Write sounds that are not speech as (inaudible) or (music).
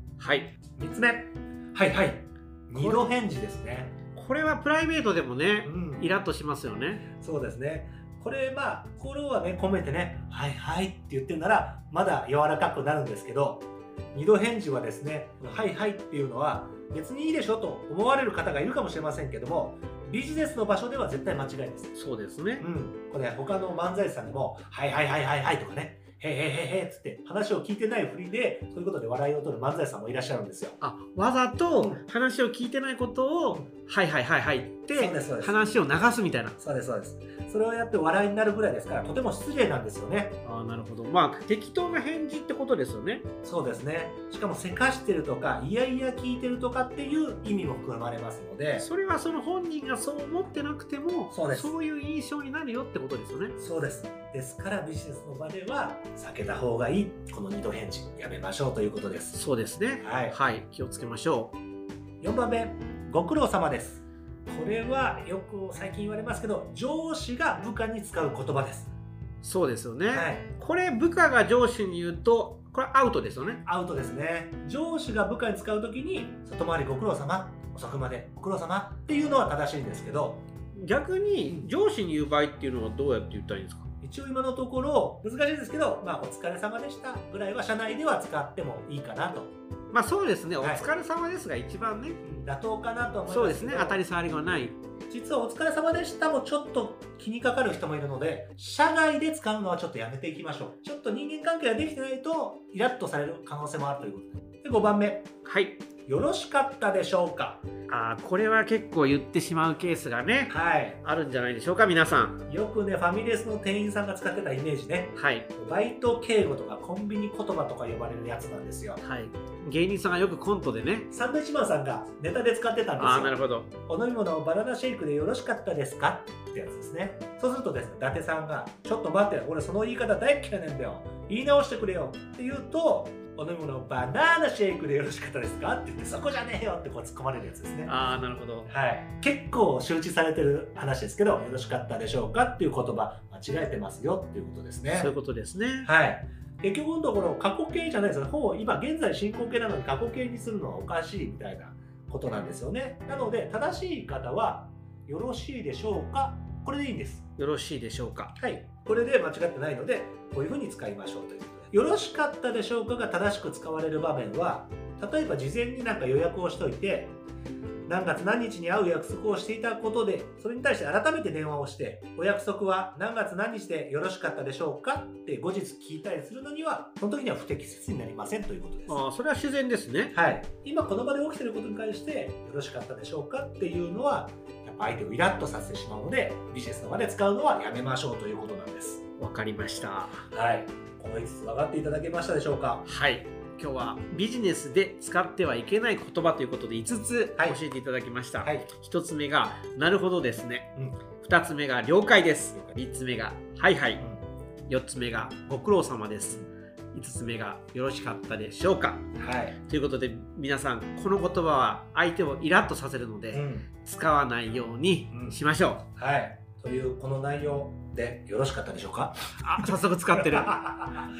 はい。う3つ目はいはい二度返事ですね、これはプライベートでもね、んイラッとしますよね。そうですね。これまあ心はね込めてね「はいはい」って言ってるならまだ柔らかくなるんですけど二度返事はですね「はいはい」っていうのは別にいいでしょと思われる方がいるかもしれませんけどもビジネスの場所では絶対間違いです。そうですねう。ん、これ他の漫才師さんでも「はいはいはいはいはい」とかね「へーへーへーへー」っつって話を聞いてないふりでそういうことで笑いを取る漫才師さんもいらっしゃるんですよ。あわざとうん話を聞いてないことを「はいはいはいはい」ってそうですそうです話を流すみたいなそうですそうです。それをやって笑いになるぐらいですからとても失礼なんですよね。あーなるほどまあ適当な返事ってことですよねそうですね。しかもせかしてるとか、いやいや聞いてるとかっていう意味も含まれますので、それはその本人がそう思ってなくてもそうですいう印象になるよってことですよねそうです。ですからビジネスの場では避けた方がいい。この二度返事やめましょうということです。そうですねはい。はい気をつけましょう4番目、ご苦労様です。これはよく最近言われますけど、上司が部下に使う言葉です。そうですよね、はい。これ部下が上司に言うとこれアウトですよねアウトですね。上司が部下に使うときに、外回りご苦労様、遅くまでご苦労様っていうのは正しいんですけど、逆に上司に言う場合っていうのはどうやって言ったらいいんですか一応今のところ難しいですけど、まあ、お疲れ様でしたぐらいは社内では使ってもいいかなとまあそうですね、はいお疲れ様ですが一番ね妥当かなと思いますけどそうですね当たり障りがない実はお疲れ様でしたもちょっと気にかかる人もいるので社外で使うのはちょっとやめていきましょうちょっと人間関係ができてないとイラッとされる可能性もあるということでで5番目はいよろしかったでしょうかあーこれは結構言ってしまうケースがねはいあるんじゃないでしょうか皆さんよくねファミレスの店員さんが使ってたイメージねはいバイト敬語とかコンビニ言葉とか呼ばれるやつなんですよはい芸人さんがよくコントでねサンドイッチマンさんがネタで使ってたんですよああなるほどお飲み物をバナナシェイクでよろしかったですかってやつですねそうするとですね伊達さんが「ちょっと待って俺その言い方大っ嫌いなんだよ言い直してくれよ」って言うと「お飲み物をバナナシェイクでよろしかったですか?」って言って「そこじゃねえよ」ってこう突っ込まれるやつですねああなるほどはい、結構周知されてる話ですけど「よろしかったでしょうか?」っていう言葉間違えてますよっていうことですねそういうことですねはい結局のところ過去形じゃないですよほぼ今現在進行形なのに過去形にするのはおかしいみたいなことなんですよねなので正しい言い方は「よろしいでしょうか?」これでいいんですよろしいでしょうかはいこれで間違ってないのでこういうふうに使いましょうということで「よろしかったでしょうか?」が正しく使われる場面は例えば事前になんか予約をしといて何月何日に会う約束をしていたことでそれに対して改めて電話をして「お約束は何月何日でよろしかったでしょうか?」って後日聞いたりするのにはその時には不適切になりませんということです。ああそれは自然ですねはい、今この場で起きてることに対して「よろしかったでしょうか?」っていうのはやっぱ相手をイラッとさせてしまうのでビジネスの場で使うのはやめましょうということなんです。わかりましたはい、この5つ分かっていただけましたでしょうか。はい今日はビジネスで使ってはいけない言葉ということで5つはい教えていただきました、はい、 1つ目が「なるほどですね」うん2つ目が「了解です了」解3つ目が「はいはうい」4つ目が「ご苦労様です」5つ目が「よろしかったでしょうかん、はい、」ということで皆さんこの言葉は相手をイラッとさせるので、ん、使わないようにしましょう、はい、というこの内容でよろしかったでしょうか。あ早速 (laughs) 使ってるは